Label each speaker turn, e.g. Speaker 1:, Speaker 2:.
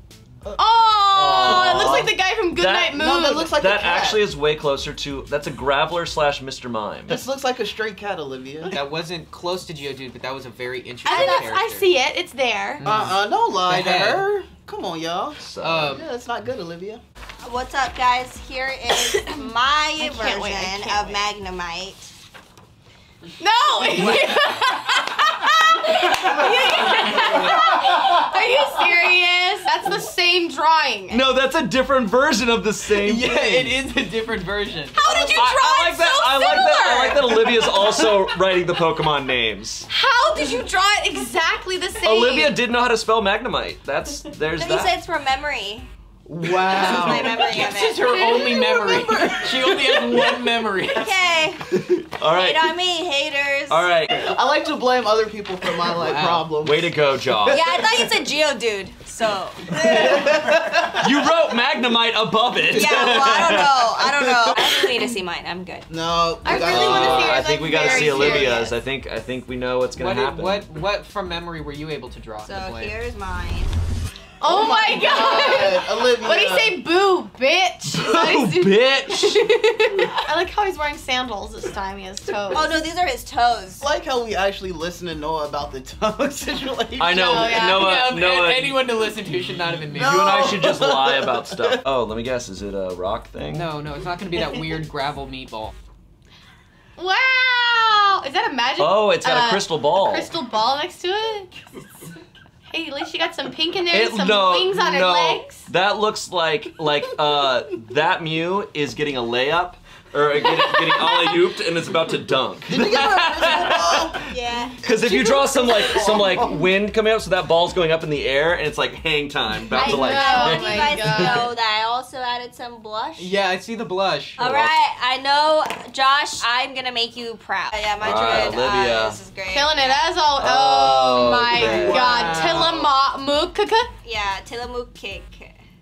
Speaker 1: Oh, it looks like the guy from Goodnight
Speaker 2: That-
Speaker 1: Moon.
Speaker 3: no, that looks like a
Speaker 2: that
Speaker 3: cat.
Speaker 2: actually is way closer to. That's a Graveler slash Mr. Mime.
Speaker 3: This looks like a stray cat, Olivia.
Speaker 4: That wasn't close to Geodude, but that was a very interesting
Speaker 1: I think
Speaker 4: character.
Speaker 1: I see it. It's there.
Speaker 3: Uh uh, don't lie to her. Come on, y'all.
Speaker 2: So,
Speaker 4: Um,
Speaker 3: Yeah, that's not good, Olivia.
Speaker 5: What's up, guys? Here is my version
Speaker 1: wait,
Speaker 5: of
Speaker 1: wait.
Speaker 5: Magnemite.
Speaker 1: No! Are you serious? That's the same drawing.
Speaker 2: no, that's a different version of the same
Speaker 4: yeah,
Speaker 2: thing.
Speaker 4: it is a different version.
Speaker 1: How did you draw
Speaker 2: I, I like
Speaker 1: it
Speaker 2: that.
Speaker 1: so
Speaker 2: I
Speaker 1: similar?
Speaker 2: like that. I like that Olivia's also writing the Pokemon names.
Speaker 1: How did you draw it exactly the same?
Speaker 2: Olivia didn't know how to spell Magnemite. That's there's
Speaker 5: He
Speaker 2: that.
Speaker 5: said it's from memory.
Speaker 3: Wow.
Speaker 5: My memory
Speaker 4: This is
Speaker 5: it.
Speaker 4: her only memory. she only has one memory.
Speaker 5: Okay,
Speaker 2: All right.
Speaker 5: hate on me, haters.
Speaker 2: All right.
Speaker 3: I like to blame other people for my life
Speaker 4: Wow.
Speaker 3: problems.
Speaker 2: Way to go, Jaw.
Speaker 5: Yeah, I thought you said Geodude. So
Speaker 2: You wrote Magnemite above it.
Speaker 5: yeah, well, I don't know. I don't know. I still need to see mine. I'm good.
Speaker 3: No.
Speaker 1: I
Speaker 3: we gotta-
Speaker 1: really wanna see
Speaker 2: Uh,
Speaker 1: yours.
Speaker 2: I think
Speaker 1: I'm
Speaker 2: we gotta see Olivia's.
Speaker 1: curious.
Speaker 2: I think I think we know what's gonna
Speaker 4: What, did-
Speaker 2: happen.
Speaker 4: what what from memory were you able to draw?
Speaker 5: So here's mine.
Speaker 1: Oh, my god.
Speaker 3: God, Olivia.
Speaker 1: What did he say? Boo, bitch.
Speaker 2: Oh, bitch!
Speaker 1: I like how he's wearing sandals this time. He has toes.
Speaker 5: Oh no, these are his toes.
Speaker 3: I like how we actually listen to Noah about the tongue situation.
Speaker 2: I know.
Speaker 1: Oh, yeah.
Speaker 2: Noah.
Speaker 4: Yeah,
Speaker 2: Noah.
Speaker 4: anyone to listen to should not have been me.
Speaker 3: No.
Speaker 2: You and I should just lie about stuff. Oh, let me guess. Is it a rock thing?
Speaker 4: No, no, it's not gonna be that weird gravel meatball.
Speaker 1: Wow. Is that a magic?
Speaker 2: Oh, it's got
Speaker 1: uh,
Speaker 2: a crystal ball.
Speaker 1: crystal ball next to it? Hey, at least she got some pink in there
Speaker 2: It-
Speaker 1: and some
Speaker 2: no,
Speaker 1: wings on her
Speaker 2: no.
Speaker 1: legs.
Speaker 2: That looks like like uh that Mew is getting a layup or getting, getting ollie ooped and it's about to dunk.
Speaker 3: Did you get a crystal?
Speaker 5: Yeah.
Speaker 2: Because if you draw some like some like wind coming up, so that ball's going up in the air and it's like hang time, about
Speaker 5: I,
Speaker 2: to like.
Speaker 5: I
Speaker 1: Oh my
Speaker 5: you guys
Speaker 1: God.
Speaker 5: know that I also added some blush.
Speaker 4: Yeah, I see the blush.
Speaker 5: All right, I know, Josh. I'm gonna make you proud. Yeah, my
Speaker 2: All right,
Speaker 5: druid.
Speaker 2: Olivia.
Speaker 5: Uh, this is great.
Speaker 1: Killing it as all.
Speaker 2: Oh,
Speaker 1: my
Speaker 2: okay.
Speaker 1: god.
Speaker 4: Wow.
Speaker 1: Tillamook.
Speaker 5: Yeah, Tillamook cake.